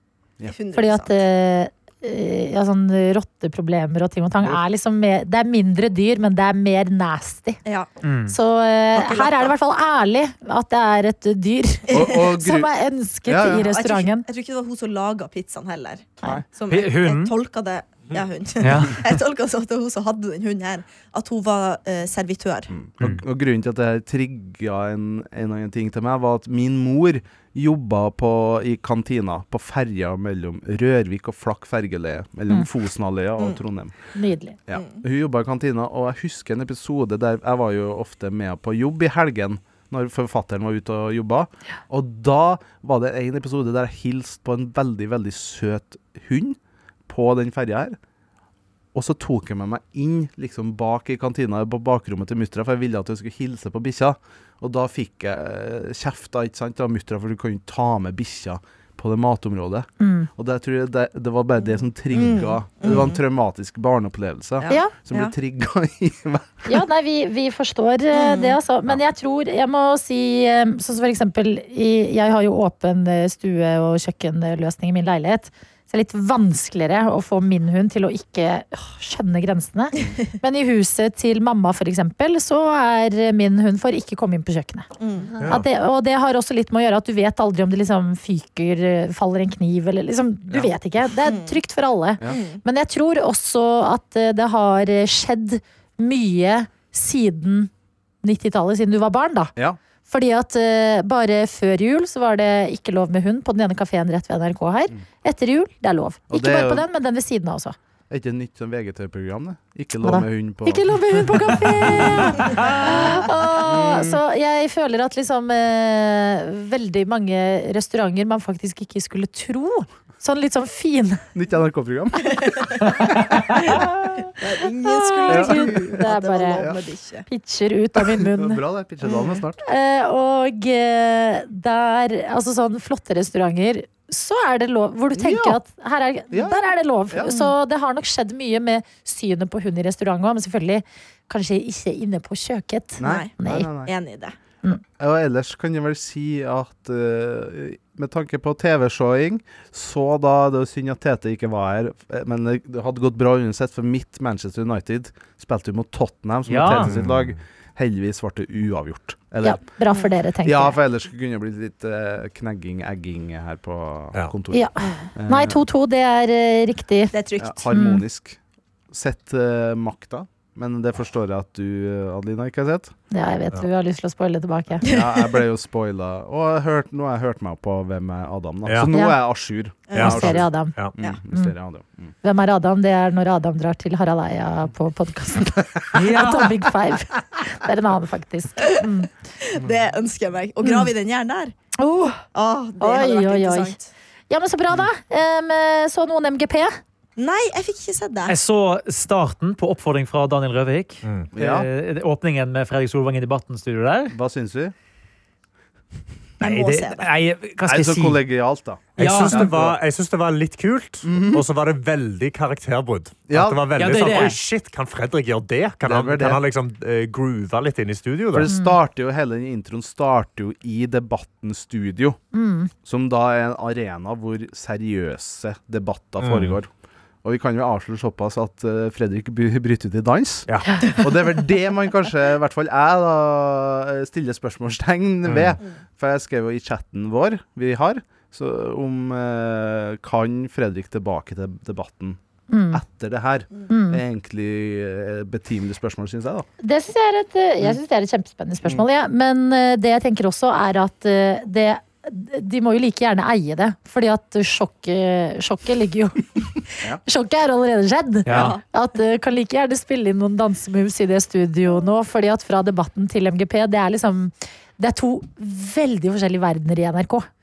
Fordi at eh, eh, ja, sånn rotteproblemer og ting og tang er liksom mer, Det er mindre dyr, men det er mer nasty. ja. Mm. Så eh, her er det i hvert fall ærlig at det er et dyr Og, og gru- som er ønsket Ja, i ja. Jeg tror, ikke, restauranten. jeg tror ikke det var hun som laga pizzaen heller. Nei. Som Pi- jeg, jeg hunden? tolka det Ja, hun. Ja. jeg tolka det at det var hun som hadde den hunden her, at hun var eh, servitør. Mm. og, og grunnen til at det her trigga en, en annen ting til meg, var at min mor jobba på, i kantina på ferja mellom Rørvik og Flakk fergeleie, mellom Fosenhalvøya og Trondheim. Nydelig. Ja. Hun jobba i kantina, og jeg husker en episode der jeg var jo ofte med på jobb i helgen. Når forfatteren var ute og jobba. Og da var det en episode der jeg hilste på en veldig veldig søt hund på den ferja her. Og så tok jeg med meg inn liksom bak i kantina på bakrommet til muttra, for jeg ville at hun skulle hilse på bikkja. Og da fikk jeg eh, kjeft da, ikke sant, av muttra, for du kan jo ikke ta med bikkja på det matområdet. Og det, tror jeg det, det var bare det som trigga Det var en traumatisk barneopplevelse Mm. Ja. som ble Ja. trigga i meg. Ja, nei, vi, vi forstår eh, det, altså. Men jeg tror Jeg må si eh, sånn som for eksempel i, Jeg har jo åpen eh, stue- og kjøkkenløsning i min leilighet. Så det er litt vanskeligere å få min hund til å ikke øh, skjønne grensene. Men i huset til mamma, for eksempel, så er eh, min hund for ikke komme inn på kjøkkenet. At det, og det har også litt med å gjøre at du vet aldri om det liksom fyker, eh, faller en kniv eller liksom Du vet ikke. Det er trygt for alle. Men jeg tror også at eh, det har eh, skjedd mye siden 90-tallet, siden du var barn, da. Ja. Fordi at eh, bare før jul så var det ikke lov med hund på den ene kafeen rett ved NRK her. Etter jul, det er lov. Mm. Og ikke det er bare på jo- den, men den ved siden av også. Er ikke det nytt som VGT-program, det? Ikke Hva da? lov med hund på Ikke lov med hund på kafé! Åh, så jeg føler at liksom eh, veldig mange restauranter man faktisk ikke skulle tro. Sånn litt sånn fine Nytt NRK-program. Der ingen skulle tro Herregud, Ah. Det at er det var bare lov med bikkje. pitcher ut av min munn. Bra, det. Pitchedalen er snart. Eh, og eh, der, altså sånn flotte restauranter, så er det lov. Hvor du tenker Ja. at her er, Ja. der er det lov. Ja. Så det har nok skjedd mye med synet på hund i restaurant òg, men selvfølgelig kanskje ikke inne på kjøkket. Nei. Nei, nei, nei. Enig i det. Og ellers kan jeg vel si at eh, med tanke på TV-showing, så da Det var synd at Tete ikke var her, eh, men det det hadde gått bra uansett, for mitt Manchester United spilte jo mot Tottenham, som Ja. var Tete sitt lag. Heldigvis ble det uavgjort. Ja, Eller bra for dere, tenker Ja, jeg. for ellers kunne det blitt litt eh, knegging, egging her på Ja. kontoret. Eh, Ja. Nei, 2-2, det er eh, riktig. Det er trygt. Ja, harmonisk. Sett eh, makta, men det forstår jeg at du, eh, Adelina, ikke har sett. Ja, jeg vet du har lyst til å spoile tilbake. Ja, jeg ble jo spoila. Og jeg hørte- nå har jeg hørt meg opp på hvem er Adam, da. Ja. Så nå Ja. er jeg à jour. Ja, Mysteriet Adam. Mm, Ja. mysteriet Adam. Mm. Hvem er Adam? Det er når Adam drar til Harald Eia på podkasten. Tom Big Five. Det er en annen, faktisk. Mm. Det ønsker jeg meg. Å grave i den hjernen der, Oh. Åh, det hadde Oi, vært oi, oi. interessant. Ja, men så bra, da. Em, eh, så noen MGP. Nei, jeg fikk ikke sett det. Jeg så starten på oppfordring fra Daniel Røvik. Mm. Ja. Eh, Åpningen med Fredrik Solvang i Debatten-studio der. Hva syns vi? Jeg må se det. nei, hva skal Nei, jeg så si? kollegialt, da. Jeg Ja. syns det, var- jeg syns det var litt kult, og så var det veldig karakterbrudd. Mhm. Ja. At det var veldig Ja, det er sånn, det. Oi, shit, Kan Fredrik gjøre det? Kan Det han, var det. Kan han liksom eh, groove litt inn i studio? For Da? det starter jo, hele den introen starter jo i Debatten studio, som da er en arena hvor seriøse debatter foregår. Og vi kan jo avsløre såpass at eh, Fredrik by- bryter ut i dans. Ja. Og det er vel det man kanskje, i hvert fall jeg, da, eh, stiller spørsmålstegn ved. For jeg skrev jo i chatten vår vi har, så om eh, Kan Fredrik tilbake til debatten etter det her? Det er egentlig eh, betimelig spørsmål, syns jeg, da. Det syns jeg er et, eh, jeg synes det er et kjempespennende spørsmål. Ja. Men eh, det jeg tenker også, er at eh, det de må jo like gjerne eie det, fordi at sjokket, sjokket ligger jo Sjokket er allerede skjedd. Ja. At eh, Kan like gjerne spille inn noen dansemoves i det studioet nå, fordi at fra Debatten til MGP, det er liksom Det er to veldig forskjellige verdener i NRK.